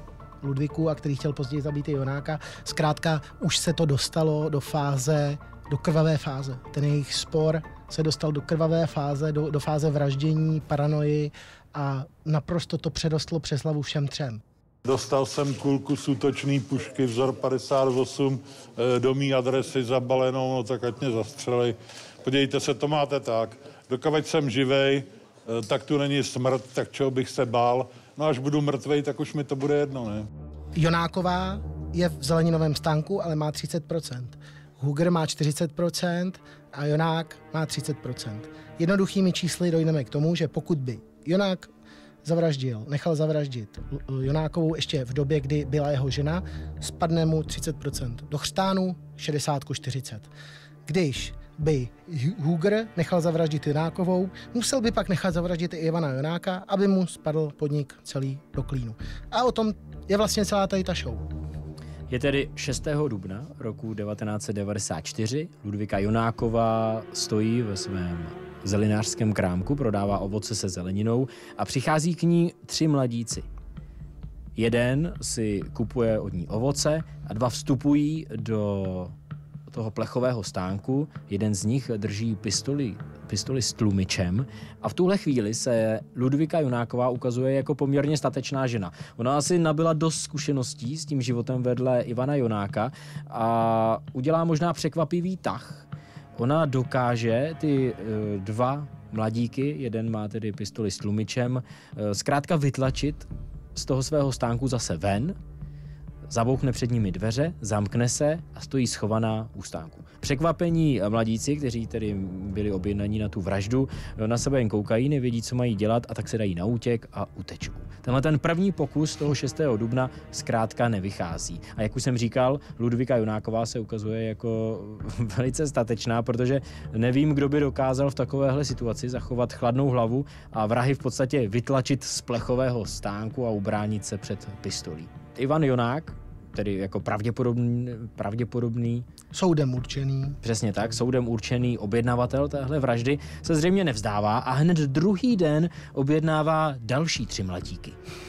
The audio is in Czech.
Ludviku a který chtěl později zabít i Jonáka. Zkrátka už se to dostalo do fáze, do krvavé fáze. Ten jejich spor se dostal do krvavé fáze, do, do fáze vraždění, paranoji a naprosto to předostlo přes hlavu všem třem. Dostal jsem kulku z útočný pušky vzor 58 eh, do mý adresy zabalenou, no tak ať mě zastřeli. Podívejte se, to máte tak. Dokavať jsem živej, eh, tak tu není smrt, tak čeho bych se bál. No až budu mrtvej, tak už mi to bude jedno, ne? Jonáková je v zeleninovém stánku, ale má 30%. Huger má 40% a Jonák má 30%. Jednoduchými čísly dojdeme k tomu, že pokud by Jonák zavraždil, nechal zavraždit Jonákovou ještě v době, kdy byla jeho žena, spadne mu 30%. Do chřtánu 60 40. Když by Huger nechal zavraždit Jonákovou, musel by pak nechat zavraždit i Ivana Jonáka, aby mu spadl podnik celý do klínu. A o tom je vlastně celá tady ta show. Je tedy 6. dubna roku 1994. Ludvika Jonáková stojí ve svém zelinářském krámku, prodává ovoce se zeleninou a přichází k ní tři mladíci. Jeden si kupuje od ní ovoce a dva vstupují do toho plechového stánku. Jeden z nich drží pistoli, pistoli s tlumičem a v tuhle chvíli se Ludvika Junáková ukazuje jako poměrně statečná žena. Ona asi nabila dost zkušeností s tím životem vedle Ivana Jonáka a udělá možná překvapivý tah. Ona dokáže ty uh, dva mladíky, jeden má tedy pistoli s tlumičem, uh, zkrátka vytlačit z toho svého stánku zase ven, Zabouchne před nimi dveře, zamkne se a stojí schovaná u stánku. Překvapení mladíci, kteří tedy byli objednaní na tu vraždu, na sebe jen koukají, nevědí, co mají dělat a tak se dají na útěk a utečou. Tenhle ten první pokus toho 6. dubna zkrátka nevychází. A jak už jsem říkal, Ludvika Junáková se ukazuje jako velice statečná, protože nevím, kdo by dokázal v takovéhle situaci zachovat chladnou hlavu a vrahy v podstatě vytlačit z plechového stánku a ubránit se před pistolí. Ivan Jonák, tedy jako pravděpodobný, pravděpodobný soudem určený. Přesně tak, soudem určený objednavatel téhle vraždy se zřejmě nevzdává a hned druhý den objednává další tři mladíky.